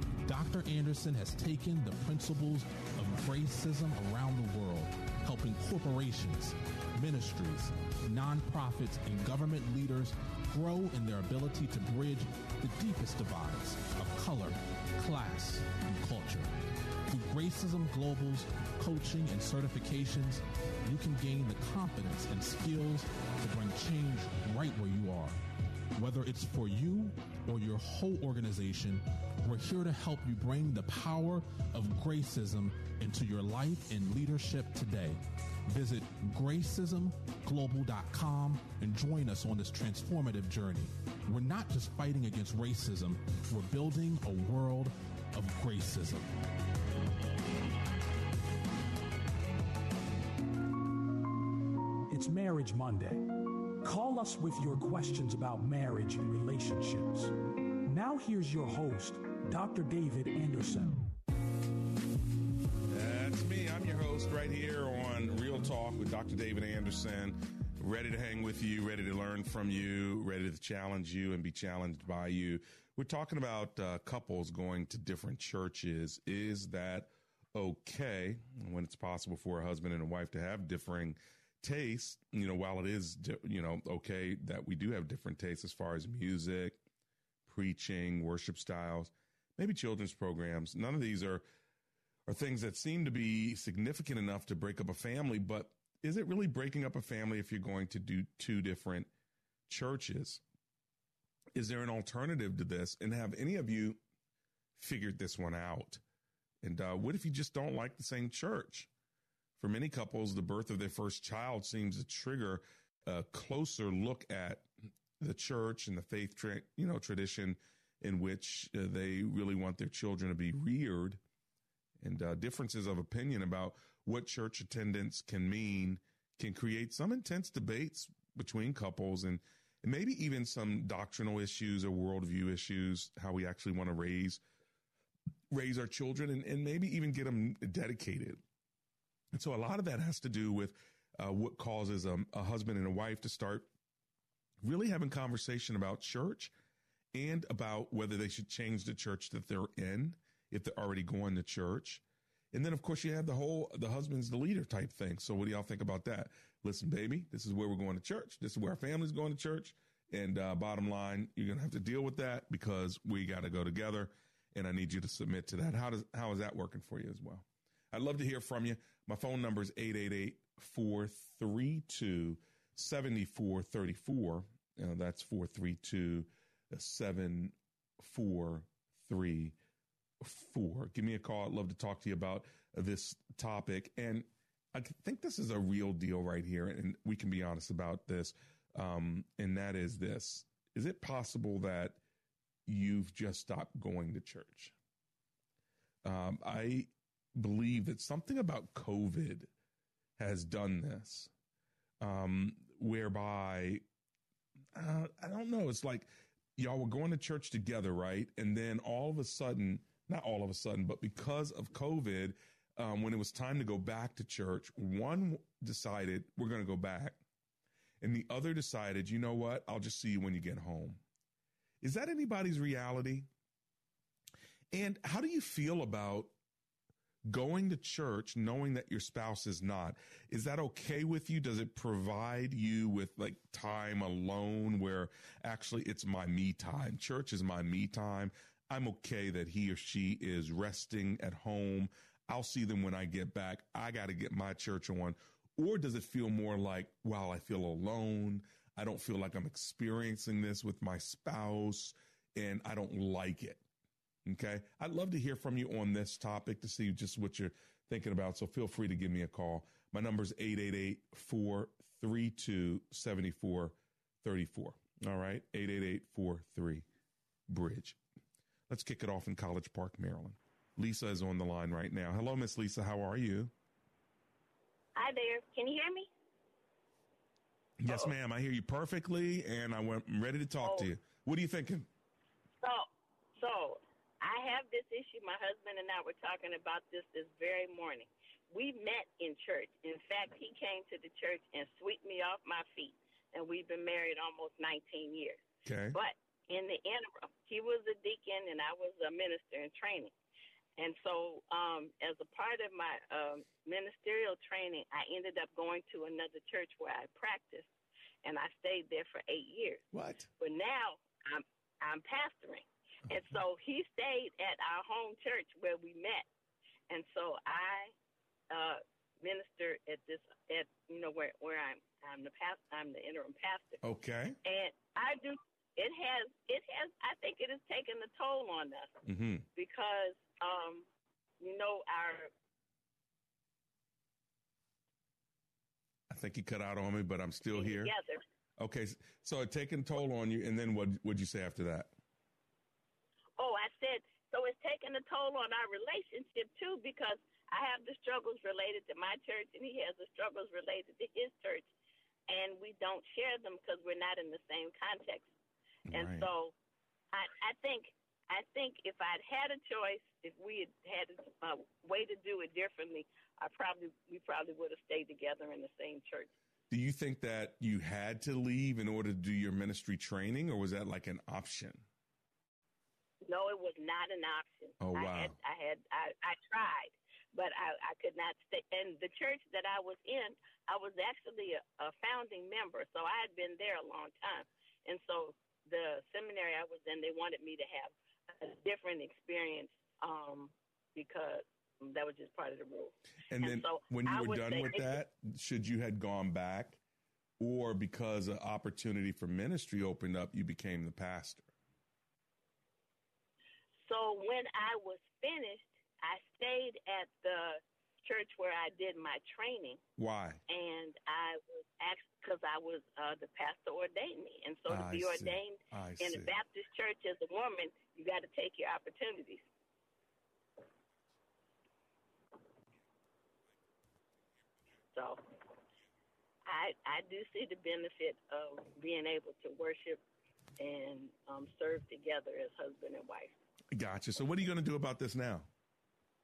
Dr. Anderson has taken the principles of gracism around the world, helping corporations, ministries, nonprofits, and government leaders grow in their ability to bridge the deepest divides of color, class, and culture. Through Gracism Global's coaching and certifications, you can gain the confidence and skills to bring change right where you are. Whether it's for you or your whole organization, we're here to help you bring the power of Gracism into your life and leadership today. Visit gracismglobal.com and join us on this transformative journey. We're not just fighting against racism, we're building a world of gracism. It's Marriage Monday. Call us with your questions about marriage and relationships. Now, here's your host, Dr. David Anderson. Me. I'm your host right here on Real Talk with Dr. David Anderson. Ready to hang with you, ready to learn from you, ready to challenge you and be challenged by you. We're talking about uh, couples going to different churches. Is that okay when it's possible for a husband and a wife to have differing tastes? You know, while it is, you know, okay that we do have different tastes as far as music, preaching, worship styles, maybe children's programs. None of these are are things that seem to be significant enough to break up a family, but is it really breaking up a family if you're going to do two different churches? Is there an alternative to this? And have any of you figured this one out? And uh, what if you just don't like the same church? For many couples, the birth of their first child seems to trigger a closer look at the church and the faith, tra- you know, tradition in which uh, they really want their children to be reared, and uh, differences of opinion about what church attendance can mean can create some intense debates between couples and, maybe even some doctrinal issues or worldview issues, how we actually want to raise raise our children and, and maybe even get them dedicated. And so a lot of that has to do with uh, what causes a, a husband and a wife to start really having conversation about church and about whether they should change the church that they're in if they're already going to church. And then, of course, you have the whole the husband's the leader type thing. So, what do y'all think about that? Listen, baby, this is where we're going to church. This is where our family's going to church. And uh, bottom line, you're going to have to deal with that because we got to go together. And I need you to submit to that. How does how is that working for you as well? I'd love to hear from you. My phone number is 888 432 7434. That's 432 7434. Give me a call. I'd love to talk to you about this topic. And I think this is a real deal right here. And we can be honest about this. Um, and that is this Is it possible that you've just stopped going to church? Um, I believe that something about COVID has done this, um, whereby uh, I don't know. It's like y'all were going to church together, right? And then all of a sudden, not all of a sudden, but because of COVID, um, when it was time to go back to church, one decided we're going to go back, and the other decided, you know what? I'll just see you when you get home. Is that anybody's reality? And how do you feel about going to church knowing that your spouse is not is that okay with you does it provide you with like time alone where actually it's my me time church is my me time i'm okay that he or she is resting at home i'll see them when i get back i got to get my church on or does it feel more like wow i feel alone i don't feel like i'm experiencing this with my spouse and I don't like it. Okay. I'd love to hear from you on this topic to see just what you're thinking about. So feel free to give me a call. My number is 888 432 7434. All right. 888 43 Bridge. Let's kick it off in College Park, Maryland. Lisa is on the line right now. Hello, Miss Lisa. How are you? Hi there. Can you hear me? Yes, Uh-oh. ma'am. I hear you perfectly, and I am ready to talk oh. to you. What are you thinking? So, so I have this issue. My husband and I were talking about this this very morning. We met in church. In fact, he came to the church and swept me off my feet, and we've been married almost 19 years. Okay. But in the interim, he was a deacon and I was a minister in training. And so, um, as a part of my um, ministerial training, I ended up going to another church where I practiced, and I stayed there for eight years. What? But now I'm I'm pastoring, and so he stayed at our home church where we met, and so I uh, minister at this at you know where where I'm I'm the past I'm the interim pastor. Okay. And I do it has it has I think it has taken a toll on us mm-hmm. because um, you know our. I think you cut out on me, but I'm still here. Together. Okay, so it taken toll on you, and then what would you say after that? Oh, I said so. It's taken a toll on our relationship too, because I have the struggles related to my church, and he has the struggles related to his church, and we don't share them because we're not in the same context. Right. And so I, I think I think if I'd had a choice, if we had had a way to do it differently, I probably we probably would have stayed together in the same church. Do you think that you had to leave in order to do your ministry training, or was that like an option? No, it was not an option. Oh wow! I had I had I, I tried, but I, I could not stay. And the church that I was in, I was actually a, a founding member, so I had been there a long time. And so the seminary I was in, they wanted me to have a different experience um, because that was just part of the rule. And, and then so when you were done with that, should you had gone back, or because an opportunity for ministry opened up, you became the pastor? So when I was finished, I stayed at the church where I did my training. Why? And I was asked because I was uh, the pastor ordained me, and so to I be ordained in a Baptist church as a woman, you got to take your opportunities. So, I I do see the benefit of being able to worship and um, serve together as husband and wife. Gotcha. So, what are you going to do about this now?